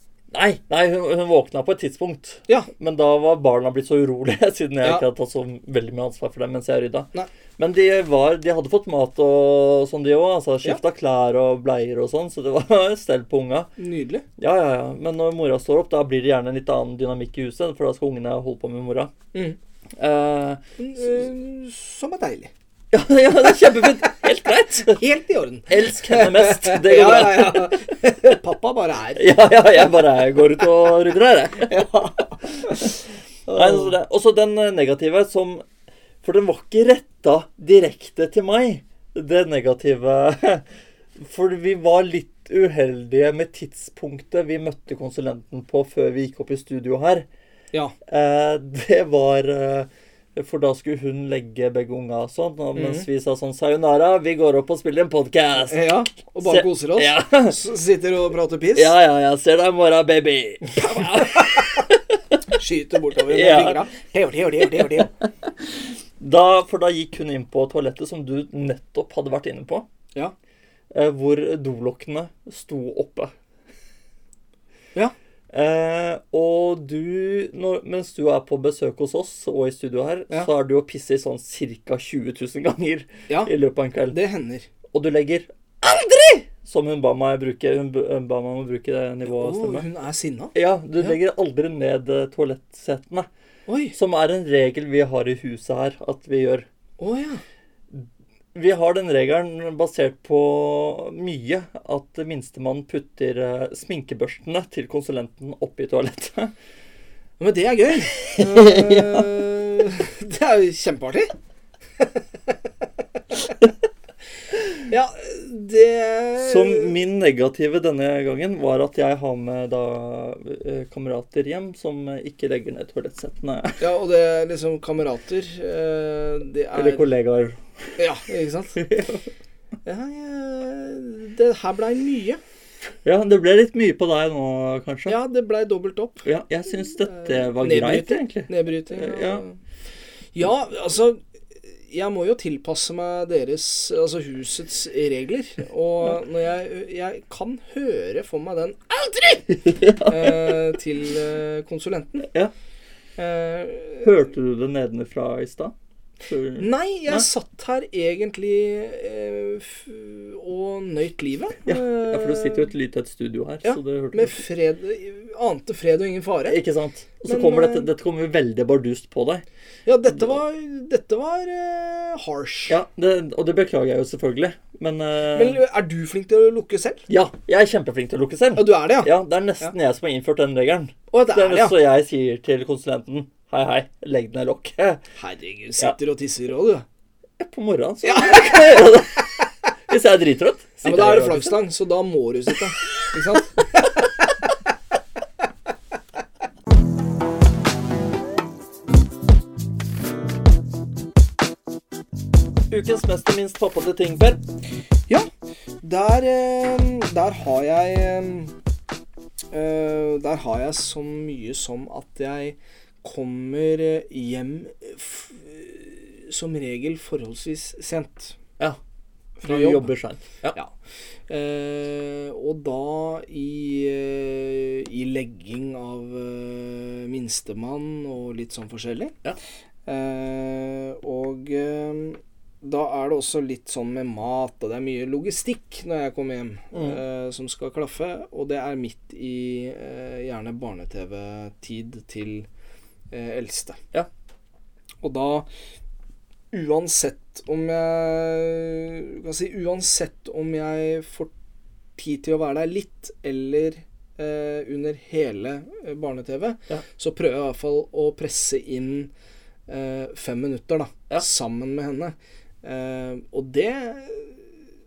Nei, nei hun, hun våkna på et tidspunkt. Ja. Men da var barna blitt så urolige, siden jeg Ja. ikke hadde tatt så veldig mye ansvar for dem mens jeg rydda. Nei. Men de, var, de hadde fått mat og sånn, de òg. Altså, Skifta klær og bleier og sånn, så det var stell på unga. Nydelig. Ja, ja, ja. Men når mora står opp, da blir det gjerne en litt annen dynamikk i huset, for da skal ungene holde på med mora. Mm. Eh, Men, eh, Som er deilig. ja, ja, det er kjempefint. Helt greit. Helt i orden. Elsk henne mest. Det går Ja, bra. ja, ja. Pappa bare er. Ja, ja, jeg bare går ut og rydder her, jeg. Nei, altså det- Også den eh, negative som For den var ikke retta direkte til meg, det negative. For vi var litt uheldige med tidspunktet vi møtte konsulenten på før vi gikk opp i studio her. Ja. Eh, det var eh, For da skulle hun legge begge unga og sånn, og mens vi sa sånn Sayonara, vi går opp og spiller en podkast. Eh, ja. Og bare Se- koser oss. Ja. S- Sitter og prater piss. Ja, ja, ja. Ser deg i morgen, baby. Skyter bortover med Ja. fingra. Teo, teo, teo, teo, teo. Da, for da gikk hun inn på toalettet som du nettopp hadde vært inne på. Ja. Eh, hvor dolokkene sto oppe. Ja. Eh, og du, når, mens du er på besøk hos oss og i studio her, Ja. så er du og pisser sånn ca. 20 000 ganger Ja, i løpet av en kveld. det hender. Og du legger aldri! Som hun ba meg bruke. Hun b- hun ba meg om å bruke det Å, nivået av stemme. hun er sinna? Ja, du Oh. Ja. legger aldri ned eh, toalettsetene. Oi. Som er en regel vi har i huset her at vi gjør. Å ja. Vi har den regelen basert på mye at minstemann putter eh, sminkebørstene til konsulenten oppi toalettet. Ja, Men det er gøy. Eh, det er jo kjempeartig. ja, det Så min negative denne gangen var at jeg har med da eh, kamerater hjem som eh, ikke legger ned toalettsettene. Ja, og det er liksom kamerater. eh, Det er Eller kollegaer. Ja, ikke sant? Ja, ja, det her blei mye. Ja, det ble litt mye på deg nå, kanskje. Ja, det blei dobbelt opp. Ja, jeg syns dette Eh, var nedbryting. greit, egentlig. Nedbryting. Eh, Ja. ja. ja, altså Jeg må jo tilpasse meg deres, altså husets regler. Og når jeg, jeg kan høre for meg den aldri! Eh, til eh, konsulenten. Ja. Eh, Hørte du det nedenfra i stad? For- Nei, jeg Nei? satt her egentlig eh, f og nøyt livet. Ja, for det sitter jo et lydtett studio her, Ja, så det hørte Med du. fred Ante fred og ingen fare. Ikke sant? Og så Men, kommer eh, dette, dette kommer veldig bardust på deg. Ja, dette var Dette var eh, harsh. Ja, det, Og det beklager jeg jo selvfølgelig, men eh, Men er du flink til å lukke selv? Ja, jeg er kjempeflink til å lukke selv. Ja, du er det, ja? Ja, det er nesten jeg som har innført den regelen. Å, det er Det er det, ja. Så jeg sier til konsulenten Hei, hei, legg ned lokket. Herregud, sitter og tisser òg, du. På morgenen, så kan jeg gjøre det. Hvis jeg er drittrøtt. Ja, men da er det flaggstang, så da må du sitte. Ikke sant? Ukens mest og minst pappate ting, Per. Ja. Der, eh, der har jeg eh, eh, Der har jeg så mye som at jeg kommer eh, hjem f eh, som regel forholdsvis sent Ja, du fra jobb. jobber seint. Ja. Ja. Eh, og da i, eh, i legging av eh, minstemann og litt sånn forskjellig. Ja. Eh, og eh, da er det også litt sånn med mat, og det er mye logistikk når jeg kommer hjem Mm. eh, som skal klaffe. Og det er midt i eh, gjerne barne-TV-tid til eh, eldste. Ja. Og da Uansett om jeg du kan si, Uansett om jeg får tid til å være der litt, eller eh, under hele eh, barne-TV, Ja. så prøver jeg i hvert fall å presse inn eh, fem minutter da, Ja. sammen med henne. Eh, og det